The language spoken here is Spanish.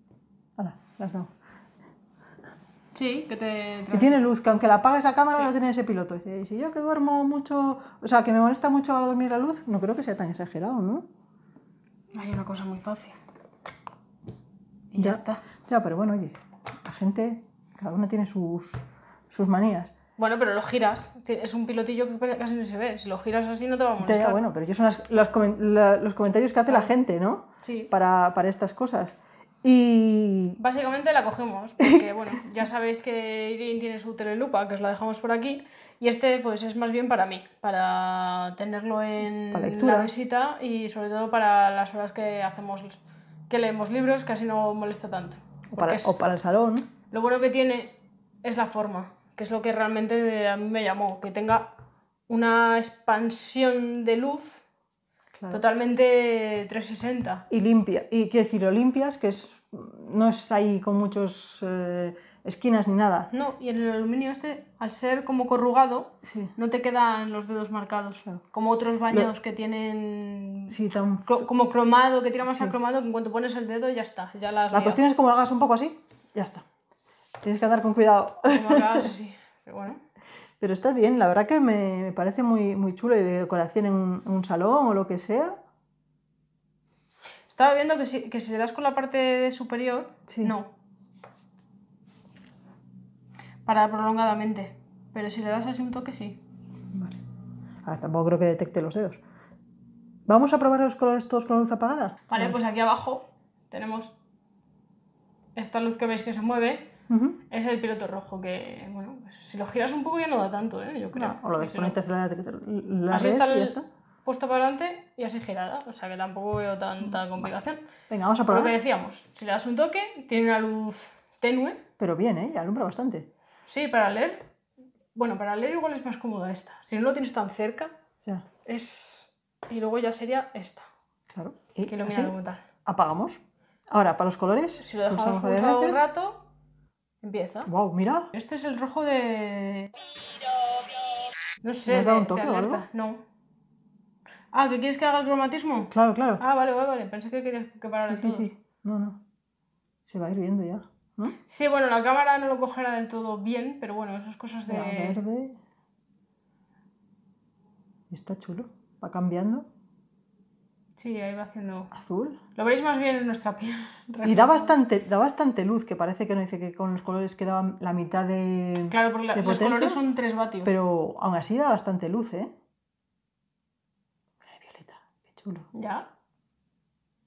Hala, le has dado. Sí, que te... Y tiene luz, que aunque la apagues la cámara, la tiene ese piloto. Dice, y si yo que duermo mucho, o sea, que me molesta mucho al dormir la luz, no creo que sea tan exagerado, ¿no? Hay una cosa muy fácil. Y ya, está. Ya, pero bueno, oye, la gente, cada una tiene sus, sus manías. Bueno, pero lo giras. Es un pilotillo que casi no se ve. Si lo giras así no te va a molestar. ya, bueno, pero yo son las- los, comen- la- los comentarios que hace la gente, ¿no? Sí. Para, para estas cosas. Y Básicamente la cogemos, porque bueno, ya sabéis que Irene tiene su telelupa, que os la dejamos por aquí, y este pues es más bien para mí, para tenerlo en Para la visita y sobre todo para las horas que hacemos, que leemos libros, casi no molesta tanto. o para, es- o para el salón. Lo bueno que tiene es la forma, que es lo que realmente a mí me llamó, que tenga una expansión de luz Claro. totalmente 360. Y limpia. Y quiero decir, limpias, que es, no es ahí con muchos eh, esquinas ni nada. No, y en el aluminio este, al ser como corrugado, Sí. no te quedan los dedos marcados. Como otros baños que tienen Sí, tan... cro- como cromado, que tira más a cromado, que en cuanto pones el dedo ya está, ya la has La liado. cuestión es como lo hagas un poco así, ya está. Tienes que andar con cuidado. Así. Pero bueno. Pero está bien, la verdad que me, me parece muy, muy chulo y de decoración en un, en un salón o lo que sea. Estaba viendo que si, que si le das con la parte superior, Sí. no. Para prolongadamente. Pero si le das así un toque, sí. Vale. Ah, tampoco creo que detecte los dedos. Vamos a probar los colores todos con la luz apagada. Vale, pues aquí abajo tenemos esta luz que veis que se mueve. Ujú. Es el piloto rojo, que, bueno, pues si lo giras un poco ya no da tanto, ¿eh? Yo creo. No, o lo desconectas de la, la Así red está y el está. puesto para adelante y así girada. O sea que tampoco veo tanta complicación. Venga, vamos a Por lo que probar. decíamos, si le das un toque, tiene una luz tenue. Pero bien, ¿eh? Alumbra bastante. Sí, para leer. Bueno, para leer igual es más cómoda esta. Si no lo tienes tan cerca, Ya, es. Y luego ya sería esta, claro. Y que ilumina así como tal. apagamos. Ahora, para los colores. Si lo dejamos un rato, empieza. Wow, mira. Este es el rojo de. No sé, ¿Le has dado de- un toque o algo? No. Ah, ¿que quieres que haga el cromatismo? Claro, claro. Ah, vale, vale, vale. Pensé que querías que parara sí, todo. sí, sí. No, no. Se va a ir viendo ya. ¿no? Sí, bueno, la cámara no lo cogerá del todo bien, pero bueno, eso es cosas de. Ya, verde. Está chulo. Va cambiando. Sí, ahí va haciendo. Azul. Lo veréis más bien en nuestra piel. Y da bastante, da bastante luz, que parece que no dice que con los colores quedaba la mitad de. Claro, porque la- de los colores son 3 vatios. Pero aún así da bastante luz, ¿eh? Mira, Violeta, qué chulo. Ya.